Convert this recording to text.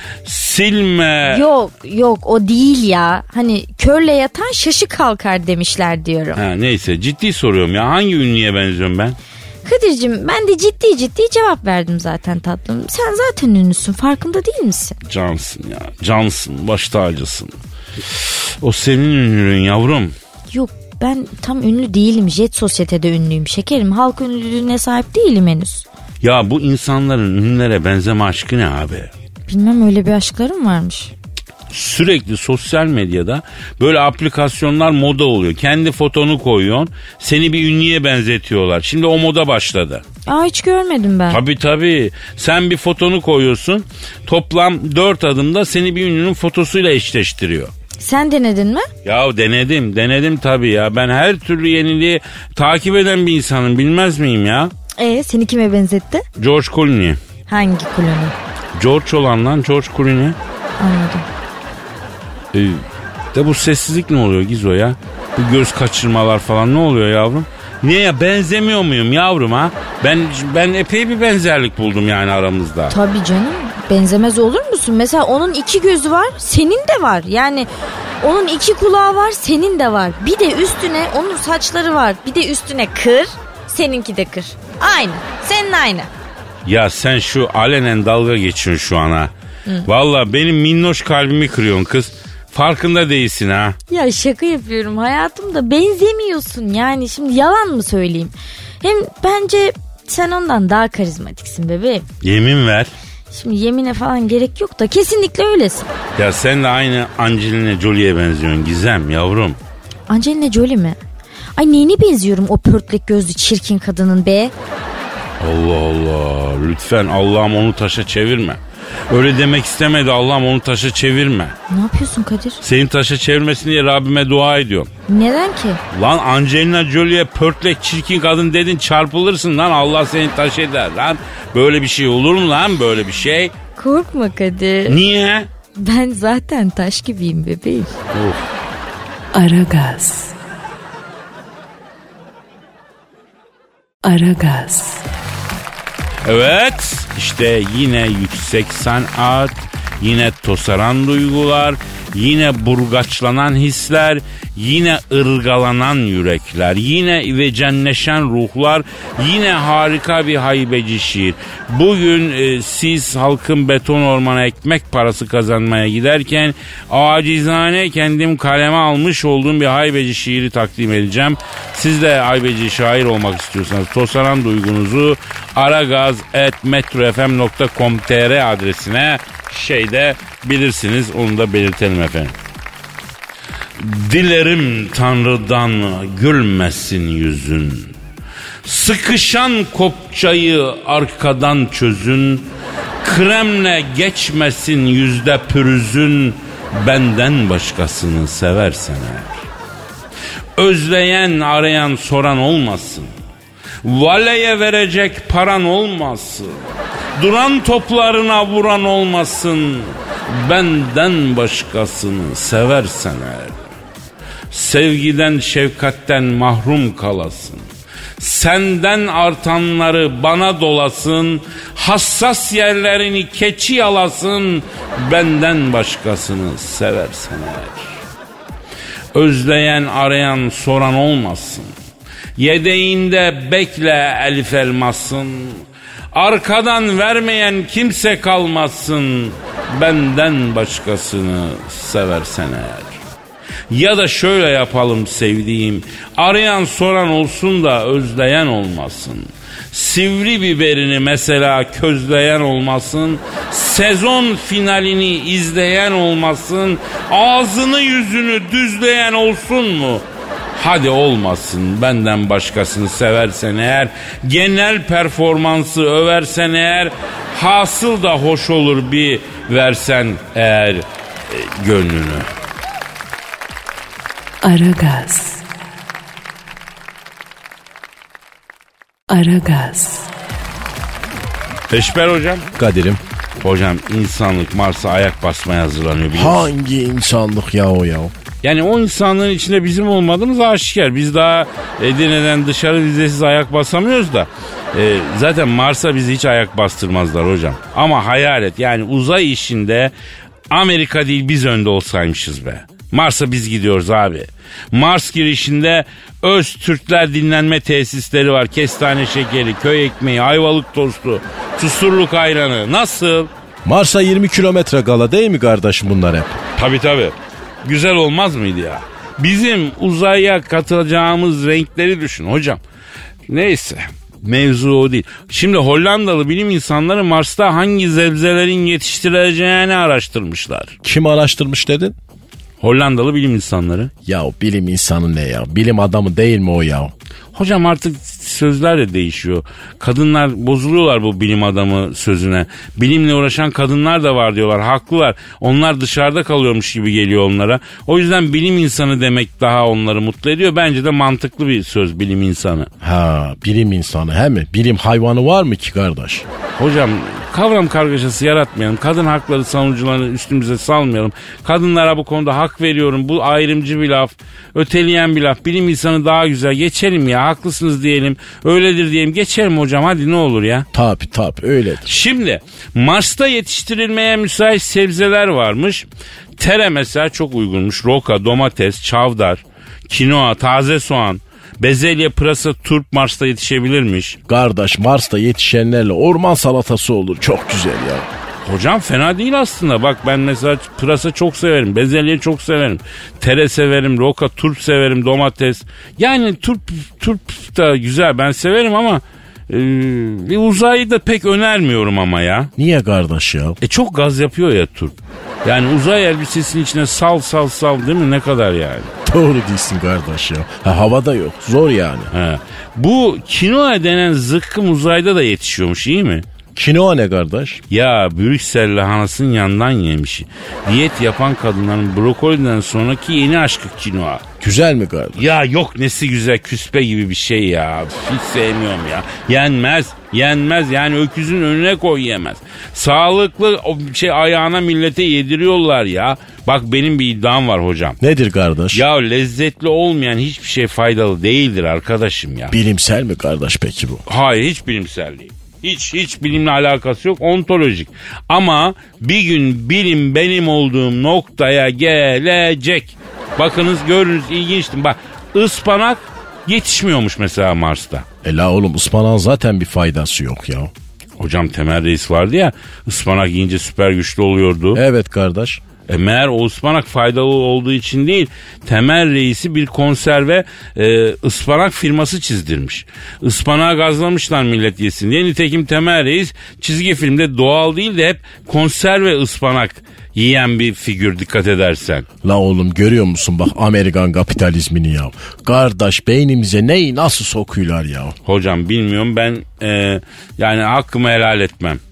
Silme. Yok yok o değil ya. Hani körle yatan şaşı kalkar demişler diyorum. Ha, neyse ciddi soruyorum ya hangi ünlüye benziyorum ben? Kadir'cim ben de ciddi ciddi cevap verdim zaten tatlım. Sen zaten ünlüsün farkında değil misin? Cansın ya. Cansın. Baş tacısın. O senin ünlülüğün yavrum. Yok ben tam ünlü değilim. Jet sosyetede ünlüyüm şekerim. Halk ünlülüğüne sahip değilim henüz. Ya bu insanların ünlülere benzeme aşkı ne abi? Bilmem öyle bir aşklarım varmış. Sürekli sosyal medyada böyle aplikasyonlar moda oluyor. Kendi fotonu koyuyorsun. Seni bir ünlüye benzetiyorlar. Şimdi o moda başladı. Aa hiç görmedim ben. Tabii tabii. Sen bir fotonu koyuyorsun. Toplam dört adımda seni bir ünlünün fotosuyla eşleştiriyor. Sen denedin mi? Ya denedim, denedim tabii ya. Ben her türlü yeniliği takip eden bir insanım bilmez miyim ya? Ee seni kime benzetti? George Clooney. Hangi kulonu? George olan lan George Clooney. Anladım. Ee, de bu sessizlik ne oluyor Gizo ya? Bu göz kaçırmalar falan ne oluyor yavrum? Niye ya benzemiyor muyum yavrum ha? Ben ben epey bir benzerlik buldum yani aramızda. Tabii canım. Benzemez olur musun? Mesela onun iki gözü var, senin de var. Yani onun iki kulağı var, senin de var. Bir de üstüne onun saçları var. Bir de üstüne kır, seninki de kır. Aynı. Senin aynı. Ya sen şu alenen dalga geçiyorsun şu an ha. Valla benim minnoş kalbimi kırıyorsun kız. Farkında değilsin ha. Ya şaka yapıyorum hayatım da benzemiyorsun yani şimdi yalan mı söyleyeyim? Hem bence sen ondan daha karizmatiksin bebeğim. Yemin ver. Şimdi yemine falan gerek yok da kesinlikle öylesin. Ya sen de aynı Angelina Jolie'ye benziyorsun Gizem yavrum. Angelina Jolie mi? Ay neyine benziyorum o pörtlek gözlü çirkin kadının be? Allah Allah. Lütfen Allah'ım onu taşa çevirme. Öyle demek istemedi Allah'ım onu taşa çevirme. Ne yapıyorsun Kadir? Senin taşa çevirmesin diye Rabbime dua ediyorum. Neden ki? Lan Angelina Jolie'ye pörtlek çirkin kadın dedin çarpılırsın lan Allah seni taş eder lan. Böyle bir şey olur mu lan böyle bir şey? Korkma Kadir. Niye? Ben zaten taş gibiyim bebeğim. Aragaz. Aragaz. Evet işte yine yüksek sanat, yine tosaran duygular, yine burgaçlanan hisler, yine ırgalanan yürekler, yine ve cenneşen ruhlar, yine harika bir haybeci şiir. Bugün e, siz halkın beton ormana ekmek parası kazanmaya giderken acizane kendim kaleme almış olduğum bir haybeci şiiri takdim edeceğim. Siz de haybeci şair olmak istiyorsanız tosaran duygunuzu aragaz.metrofm.com.tr adresine şeyde bilirsiniz. Onu da belirtelim efendim. Dilerim Tanrı'dan gülmesin yüzün. Sıkışan kopçayı arkadan çözün. Kremle geçmesin yüzde pürüzün. Benden başkasını seversen eğer. Özleyen arayan soran olmasın. Valeye verecek paran olmasın. Duran toplarına vuran olmasın. Benden başkasını seversen eğer. Sevgiden şefkatten mahrum kalasın. Senden artanları bana dolasın. Hassas yerlerini keçi yalasın. Benden başkasını seversen eğer. Özleyen arayan soran olmasın. Yedeğinde bekle elif elmasın. Arkadan vermeyen kimse kalmasın. Benden başkasını seversen eğer. Ya da şöyle yapalım sevdiğim. Arayan soran olsun da özleyen olmasın. Sivri biberini mesela közleyen olmasın. Sezon finalini izleyen olmasın. Ağzını yüzünü düzleyen olsun mu? Hadi olmasın benden başkasını seversen eğer, genel performansı översen eğer, hasıl da hoş olur bir versen eğer e, gönlünü. Aragaz. Aragaz. Eşber hocam. Kadir'im. Hocam insanlık Mars'a ayak basmaya hazırlanıyor biliyorsun. Hangi insanlık ya o ya? Yani o insanların içinde bizim olmadığımız aşikar. Biz daha Edirne'den dışarı vizesiz ayak basamıyoruz da. E, zaten Mars'a bizi hiç ayak bastırmazlar hocam. Ama hayal et yani uzay işinde Amerika değil biz önde olsaymışız be. Mars'a biz gidiyoruz abi. Mars girişinde öz Türkler dinlenme tesisleri var. Kestane şekeri, köy ekmeği, ayvalık tostu, susurluk ayranı. Nasıl? Mars'a 20 kilometre kala değil mi kardeşim bunlar hep? Tabi tabi. Güzel olmaz mıydı ya? Bizim uzaya katılacağımız renkleri düşün hocam. Neyse mevzu o değil. Şimdi Hollandalı bilim insanları Mars'ta hangi zebzelerin yetiştirileceğini araştırmışlar. Kim araştırmış dedin? Hollandalı bilim insanları. Ya o bilim insanı ne ya? Bilim adamı değil mi o ya? Hocam artık sözler de değişiyor. Kadınlar bozuluyorlar bu bilim adamı sözüne. Bilimle uğraşan kadınlar da var diyorlar. Haklılar. Onlar dışarıda kalıyormuş gibi geliyor onlara. O yüzden bilim insanı demek daha onları mutlu ediyor. Bence de mantıklı bir söz bilim insanı. Ha bilim insanı he mi? Bilim hayvanı var mı ki kardeş? Hocam Kavram kargaşası yaratmayalım. Kadın hakları savunucularını üstümüze salmayalım. Kadınlara bu konuda hak veriyorum. Bu ayrımcı bir laf. Öteleyen bir laf. Bilim insanı daha güzel. Geçelim ya. Haklısınız diyelim. Öyledir diyelim. Geçelim hocam. Hadi ne olur ya. Tabi tabi öyledir. Şimdi Mars'ta yetiştirilmeye müsait sebzeler varmış. Tere mesela çok uygunmuş. Roka, domates, çavdar, kinoa, taze soğan, bezelye, pırasa, turp Mars'ta yetişebilirmiş. Kardeş Mars'ta yetişenlerle orman salatası olur. Çok güzel ya. Hocam fena değil aslında. Bak ben mesela pırasa çok severim. Bezelye çok severim. Tere severim. Roka, turp severim. Domates. Yani turp, turp da güzel. Ben severim ama e, bir uzayı da pek önermiyorum ama ya. Niye kardeş ya? E çok gaz yapıyor ya turp. Yani uzay elbisesinin içine sal sal sal değil mi? Ne kadar yani? Doğru değilsin kardeş ya. Ha, havada yok. Zor yani. He. Bu kinoa denen zıkkım uzayda da yetişiyormuş iyi mi? Kinoa ne kardeş? Ya Brüksel lahanasının yandan yemişi. Diyet yapan kadınların brokoliden sonraki yeni aşkı kinoa. Güzel mi kardeş? Ya yok nesi güzel küspe gibi bir şey ya. Hiç sevmiyorum ya. Yenmez, yenmez. Yani öküzün önüne koy yemez. Sağlıklı o şey ayağına millete yediriyorlar ya. Bak benim bir iddiam var hocam. Nedir kardeş? Ya lezzetli olmayan hiçbir şey faydalı değildir arkadaşım ya. Bilimsel mi kardeş peki bu? Hayır hiç bilimsel değil. Hiç hiç bilimle alakası yok ontolojik. Ama bir gün bilim benim olduğum noktaya gelecek. Bakınız görünüz ilginçtim. Bak ıspanak yetişmiyormuş mesela Mars'ta. E la oğlum ıspanağın zaten bir faydası yok ya. Hocam Temel Reis vardı ya ıspanak yiyince süper güçlü oluyordu. Evet kardeş. E meğer o ıspanak faydalı olduğu için değil temel reisi bir konserve e, ıspanak firması çizdirmiş. Ispanağı gazlamışlar millet yesin diye. Nitekim temel reis çizgi filmde doğal değil de hep konserve ıspanak yiyen bir figür dikkat edersen. La oğlum görüyor musun bak Amerikan kapitalizmini ya. Kardeş beynimize neyi nasıl sokuyorlar ya? Hocam bilmiyorum ben e, yani hakkımı helal etmem.